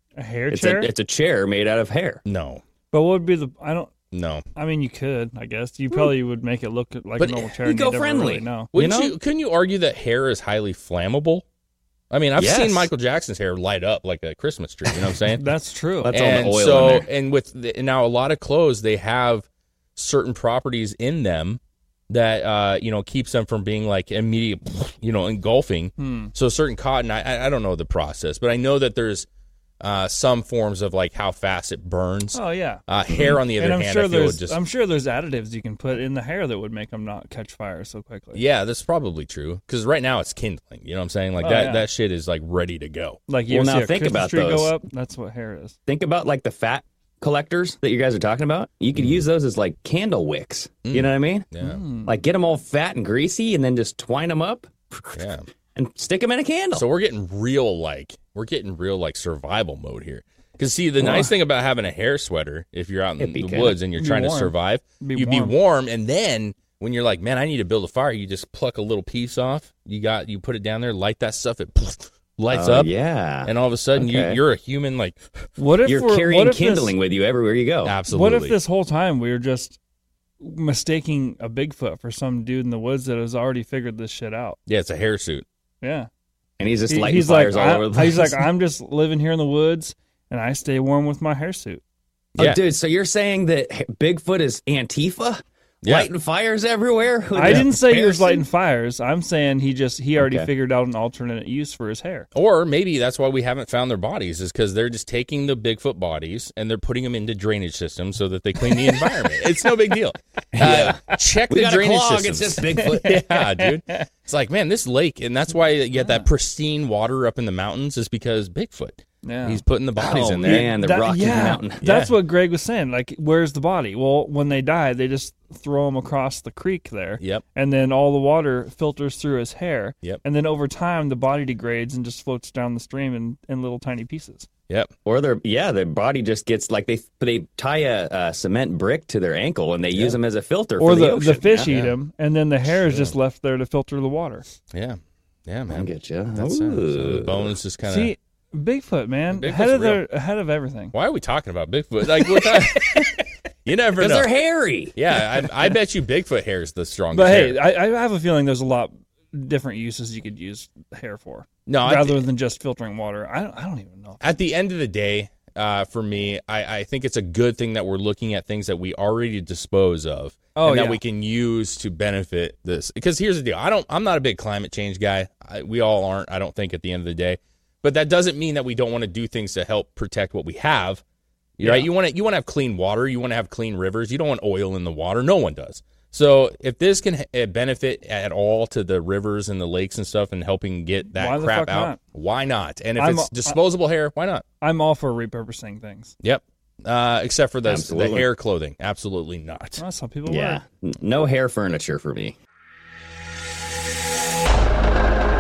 a hair it's chair. A, it's a chair made out of hair. no, but what would be the? I don't. no. I mean, you could. I guess you probably would make it look like Hmm. But a normal chair. eco-friendly. No. Wouldn't know? you, Couldn't you argue that hair is highly flammable? I mean, I've seen Yes. Michael Jackson's hair light up like a Christmas tree. You know what I'm saying? That's true. That's all and the oil so in there. and with the, and now a lot of clothes they have certain properties in them that uh you know keeps them from being like immediate you know engulfing Hmm. so certain cotton i I- i don't know the process but i know that there's uh some forms of like how fast it burns Oh yeah. uh hair on the other And I'm hand sure i feel there's would just I'm sure there's additives you can put in the hair that would make them not catch fire so quickly. yeah that's probably true because right now it's kindling you know what i'm saying like Oh, that yeah. that shit is like ready to go Like you Well, ever now see a think Christmas about tree those. go up. That's what hair is. Think about like the fat collectors that you guys are talking about. You could Mm-hmm. use those as like candle wicks. You Mm. know what I mean? yeah Hmm. Like get them all fat and greasy, and then just twine them up yeah and stick them in a candle. So we're getting real like we're getting real like survival mode here. Cause see, the nice thing about having a hair sweater, if you're out in It'd be the good. woods and you're Be trying to warm. survive, Be you'd be warm. warm, and then when you're like, man, I need to build a fire, you just pluck a little piece off. You got you put it down there, light that stuff. It lights Oh, up, Yeah. and all of a sudden you Okay. you're a human. Like What if You're we're, what carrying if this- kindling with you everywhere you go. absolutely. Oh. What if this whole time we were just mistaking a Bigfoot for some dude in the woods that has already figured this shit out? Yeah, it's a hair suit. Yeah, And he's just He- lighting he's like, fires I- all over the place. he's like, I'm just living here in the woods and I stay warm with my hairsuit. oh, Yeah. dude, so you're saying that Bigfoot is Antifa? Yeah. Lighting fires everywhere? with I his didn't say he was parachute? lighting fires. I'm saying he just he already Okay. figured out an alternate use for his hair. Or maybe that's why we haven't found their bodies, is because they're just taking the Bigfoot bodies and they're putting them into drainage systems so that they clean the environment. It's no big deal. Uh, check We the got a drainage clog. systems. It's just Bigfoot. yeah, dude. It's like, man, this lake, and that's why you get that pristine water up in the mountains is because Bigfoot. Yeah. He's putting the bodies Oh, in there. man, the That- Rocky yeah, Mountain. That's Yeah. what Greg was saying. Like, where's the body? Well, when they die, they just throw him across the creek there. Yep. And then all the water filters through his hair. Yep. And then over time, the body degrades and just floats down the stream in, in little tiny pieces. Yep. Or their yeah, their body just gets like they they tie a, uh cement brick to their ankle and they use them as a filter. or for the, the, ocean. fish yeah. eat him, and then the hair is just left there to filter the water. Yeah. Yeah, I man. get you. That's uh, so the bones just kind of. See, Bigfoot, man, Uh, Bigfoot's ahead of real. their, ahead of everything. Why are we talking about Bigfoot? Like, what the- you never know. because they're hairy. yeah, I, I bet you Bigfoot hair is the strongest. But hey, hair. I, I have a feeling there's a lot different uses you could use hair for, no, I rather than just filtering water. I don't, I don't even know. at the end of the day, uh, for me, I, I think it's a good thing that we're looking at things that we already dispose of Oh, and that yeah. we can use to benefit this. Because here's the deal: I don't, I'm not a big climate change guy. I, we all aren't, I don't think, at the end of the day. But that doesn't mean that we don't want to do things to help protect what we have. Right? You want to, you want to have clean water. You want to have clean rivers. You don't want oil in the water. No one does. So if this can uh, benefit at all to the rivers and the lakes and stuff, and helping get that Why the crap fuck out, not? why not? And if I'm- it's disposable hair, why not? I'm all for repurposing things. Yep. Uh, except for those, the Absolutely. hair clothing. Absolutely not. Well, some people Yeah, yeah. N- no hair furniture for me.